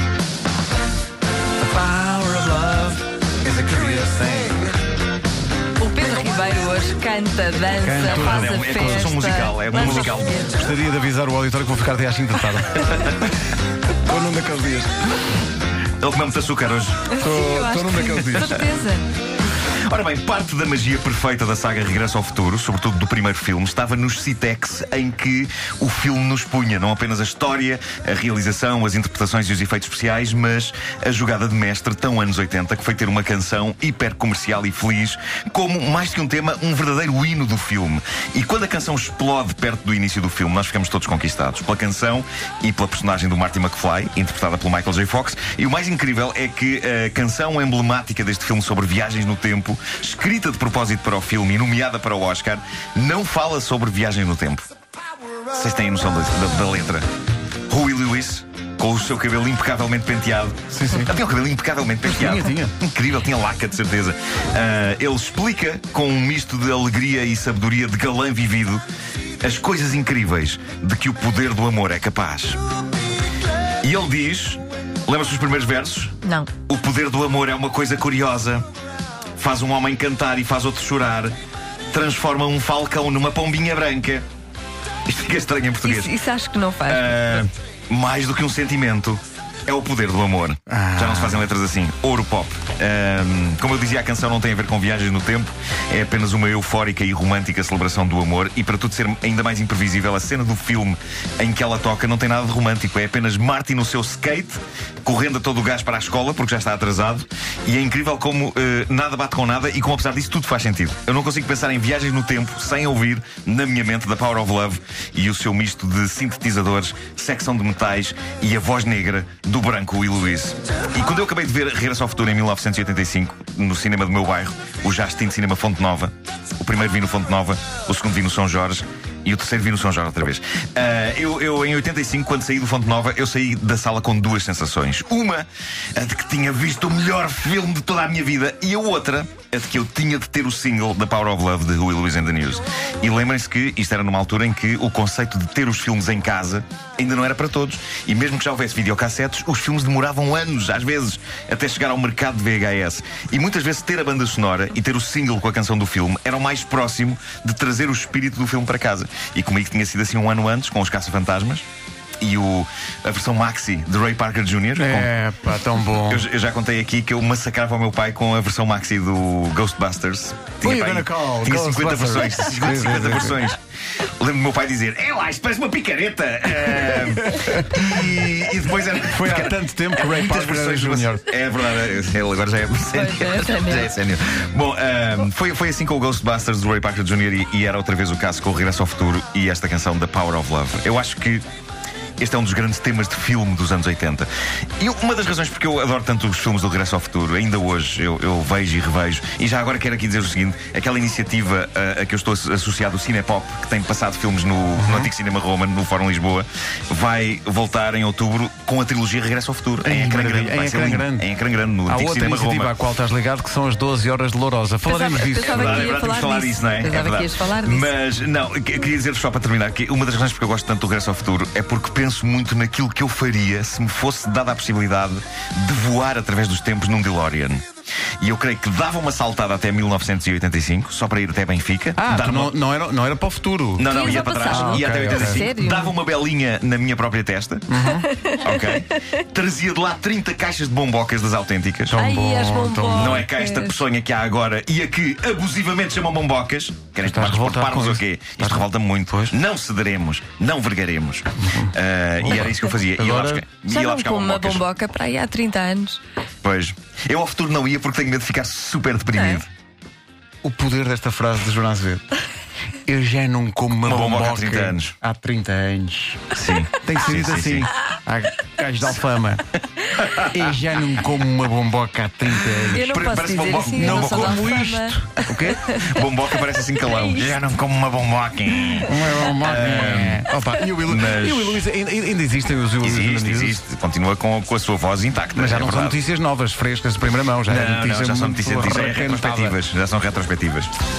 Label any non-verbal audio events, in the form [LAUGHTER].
O Pedro Ribeiro hoje canta, dança, Canta. faz É a um- é festa. construção musical, é um lança musical. foguetes. Gostaria de avisar o auditório que vou ficar até às 5 da [LAUGHS] tarde. Estou num daqueles dias. Ele comeu muito açúcar hoje. Sim, eu acho Estou num que daqueles sim. dias. Certeza. Ora bem, parte da magia perfeita da saga Regresso ao Futuro, sobretudo do primeiro filme, estava nos Citex em que o filme nos punha não apenas a história, a realização, as interpretações e os efeitos especiais, mas a jogada de mestre tão anos 80 que foi ter uma canção hiper comercial e feliz, como mais que um tema, um verdadeiro hino do filme. E quando a canção explode perto do início do filme, nós ficamos todos conquistados pela canção e pela personagem do Marty McFly, interpretada pelo Michael J. Fox. E o mais incrível é que a canção emblemática deste filme sobre viagens no tempo, escrita de propósito para o filme e nomeada para o Oscar, não fala sobre viagem no tempo. Vocês têm noção da, da- da letra? Huey Lewis, com o seu cabelo impecavelmente penteado. Sim, sim. Ele tinha o cabelo impecavelmente penteado. Tinha, tinha. Incrível, tinha laca, de certeza. Ah, ele explica, com um misto de alegria e sabedoria de galã vivido, as coisas incríveis de que o poder do amor é capaz. E ele diz: lembra-se dos primeiros versos? Não. O poder do amor é uma coisa curiosa. Faz um homem cantar e faz outro chorar. Transforma um falcão numa pombinha branca. Isto fica estranho em português. Isso, isso acho que não faz. Ah, mais do que um sentimento. É o poder do amor. Já não se fazem letras assim. Ouro pop. Ahm, como eu dizia, a canção não tem a ver com viagens no tempo. É apenas uma eufórica e romântica celebração do amor. E para tudo ser ainda mais imprevisível, a cena do filme em que ela toca não tem nada de romântico. É apenas Martin no seu skate, correndo a todo o gás para a escola, porque já está atrasado. E é incrível como eh, nada bate com nada e como, apesar disso, tudo faz sentido. Eu não consigo pensar em viagens no tempo sem ouvir, na minha mente, da Power of Love e o seu misto de sintetizadores, secção de metais e a voz negra do branco Will Lewis. E quando eu acabei de ver Regresso ao Futuro em 1985, no cinema do meu bairro, o já extinto cinema Fonte Nova, o primeiro vi no Fonte Nova, o segundo vi no São Jorge e o terceiro vi no São Jorge outra vez. Ah, eu, eu, em 85, quando saí do Fonte Nova, eu saí da sala com duas sensações. Uma, a de que tinha visto o melhor filme de toda a minha vida, e a outra, a de que eu tinha de ter o single da Power of Love de Huey Lewis and the News. E lembrem-se que isto era numa altura em que o conceito de ter os filmes em casa ainda não era para todos. E mesmo que já houvesse videocassetes, os filmes demoravam anos, às vezes, até chegar ao mercado de VHS. E muitas vezes ter a banda sonora e ter o single com a canção do filme era o mais próximo de trazer o espírito do filme para casa. E comigo tinha sido assim um ano antes, com os Caça-Fantasmas. E o, a versão maxi de Ray Parker Jr., com É, pá, tão bom. eu, eu já contei aqui que eu massacrava o meu pai com a versão maxi do Ghostbusters. Who you pá, gonna call? tinha 50 Ghostbusters? [LAUGHS] versões. 50, Sim, sim, sim. versões. Lembro do meu pai dizer: É lá, isto parece uma [LAUGHS] picareta. Ah, e, e depois era. Foi há tanto tempo que o Ray Muitas Parker era versões júnior. É verdade, ele agora já é é sénior. Já é sénior. Bom, ahm, foi, foi assim com o Ghostbusters do Ray Parker Jr. E, e era outra vez o caso com o Regresso ao Futuro e esta canção da Power of Love. Eu acho que. Este é um dos grandes temas de filme dos anos 80. E uma das razões porque eu adoro tanto os filmes do Regresso ao Futuro, ainda hoje eu, eu vejo e revejo, e já agora quero aqui dizer o seguinte: aquela iniciativa ah, a, que eu estou asso- associado, o Cinepop, que tem passado filmes no, Uhum. no antigo Cinema Roma, no Fórum Lisboa, vai voltar em outubro com a trilogia Regresso ao Futuro. Ai, Em ecrã maravilha, grande. em vai ser ecrã lindo. grande. Em ecrã grande, no Há antigo outra Cinema iniciativa Roma. à qual estás ligado que são as 12 horas de Lourosa. Falaremos Pensava- disso. pensava- Verdade, que ia é verdade, temos falar falar disso. disso, não é? É Pensava que verdade. ias falar disso. Mas, não, que- queria dizer só para terminar que uma das razões porque eu gosto tanto do Regresso ao Futuro é porque penso muito naquilo que eu faria se me fosse dada a possibilidade de voar através dos tempos num DeLorean. E eu creio que dava uma saltada até 1985, só para ir até Benfica. Ah, dar tu uma- não, não era, não era para o futuro. não, não, Tinhas ia a para trás. passagem. ia Ah, até ok, 85. ok. Sério? Dava uma belinha na minha própria testa. ok. Trazia de lá 30 caixas de bombocas das autênticas. Tão Ai, bom, as tão bom. bombocas. Não é cá esta peçonha que há agora e a que abusivamente chamam bombocas. Querem Estás tomar por revoltado parvos com ou isso. quê? Estás Isto revolta muito. Pois. Uhum. Não cederemos, não vergaremos. Ah, e era isso que eu fazia. Ia lá Agora- buscar, Já ia lá não buscar como uma bombocas. bomboca para aí há 30 anos. Pois. Eu ao futuro não ia porque tenho medo de ficar super deprimido. O poder desta frase de Jonas Azevedo. Eu já não como uma, Uma bomboca bomboca há 30 anos. Há 30 anos. É. [LAUGHS] Sim. Tem que ser Sim, dito sim, assim. sim. Há gajos de alfama. Eu já não como uma bomboca há 30 anos. Eu não Pare- posso parece dizer bombo- assim, eu não não sou da como alfama. isto. O quê? Bomboca parece É assim calão. Já não como uma bomboca. é Uma bomboca. Opa, e o Will mas- e o Will Luís, ainda, ainda existem os Will Luís Existe, Nunes? existe. Continua com, com a sua voz intacta. Mas já é não são verdade. notícias novas, frescas de primeira mão. Já, é Não, não, notícia já são muito notícias, notícias é requentada. retrospectivas. Já são retrospectivas.